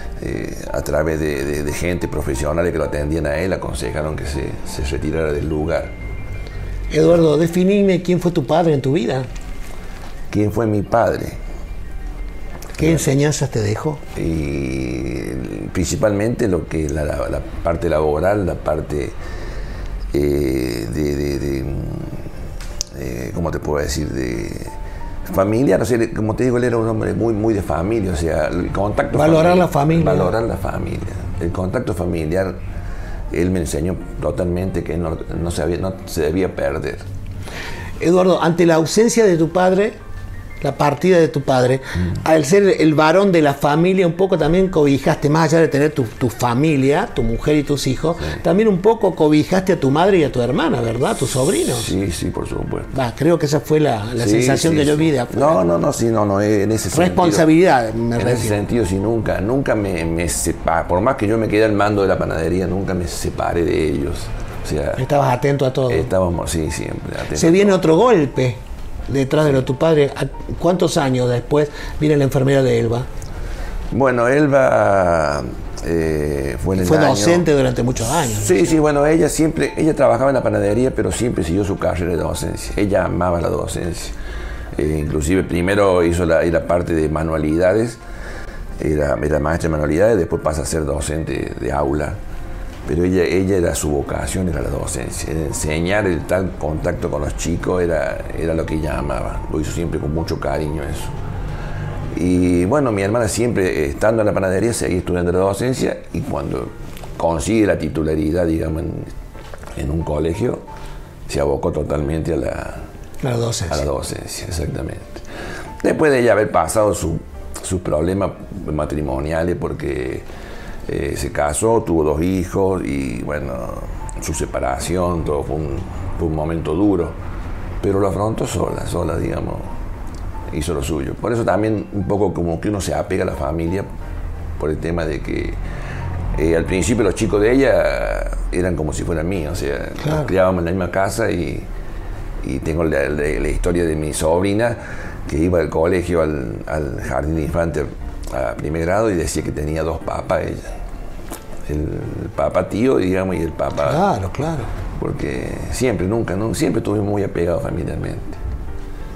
eh, a través de, gente profesional que lo atendían a él, aconsejaron que se, se retirara del lugar. Eduardo, definime quién fue tu padre en tu vida quién fue mi padre. ¿Qué enseñanzas te dejó? Y principalmente lo que la, la, parte laboral, la parte eh, de, eh, ¿cómo te puedo decir? De familia, no sé, como te digo, él era un hombre muy, muy de familia, o sea, el contacto Valorar la familia. Valorar la familia. El contacto familiar, él me enseñó totalmente que no, no, se, había, no se debía perder. Eduardo, ante la ausencia de tu padre, la partida de tu padre, al ser el varón de la familia, un poco también cobijaste, más allá de tener tu, familia, tu mujer y tus hijos, también un poco cobijaste a tu madre y a tu hermana, ¿verdad? Tus sobrinos. Sí, sí, por supuesto. creo que esa fue la, sensación que yo vi de afuera. No, no, no, sí, no, no, en ese sentido. Responsabilidad, me En ese sentido, sí, nunca, nunca me, me por más que yo me quedé al mando de la panadería, nunca me separé de ellos. O sea, Estabas atento a todo. Estábamos, sí, siempre. Se viene otro golpe detrás de lo de tu padre. ¿Cuántos años después viene la enfermedad de Elba? Bueno, Elba eh, fue Fue docente durante muchos años. Sí, sí, bueno, ella siempre, ella trabajaba en la panadería, pero siempre siguió su carrera de docencia. Ella amaba la docencia. Eh, inclusive primero hizo la, la, parte de manualidades, era, era maestra de manualidades, después pasa a ser docente de aula pero ella, ella era su vocación, era la docencia, enseñar el tal contacto con los chicos era, era lo que ella amaba, lo hizo siempre con mucho cariño eso. Y bueno, mi hermana siempre, estando en la panadería, seguía estudiando la docencia y cuando consigue la titularidad, digamos, en, un colegio, se abocó totalmente a la, la docencia. A la docencia, exactamente. Después de ella haber pasado sus problemas matrimoniales, porque eh, se casó, tuvo dos hijos y bueno, su separación, todo fue un, momento duro, pero lo afrontó sola, sola, digamos, hizo lo suyo. Por eso también un poco como que uno se apega a la familia por el tema de que eh, al principio los chicos de ella eran como si fueran míos, o sea, criábamos en la misma casa y, tengo la, historia de mi sobrina que iba al colegio, al, al jardín de infantes a primer grado y decía que tenía dos papas ella. El papá tío, digamos, y el papá. Claro, claro. Porque siempre, nunca, ¿no? siempre estuvimos muy apegados familiarmente.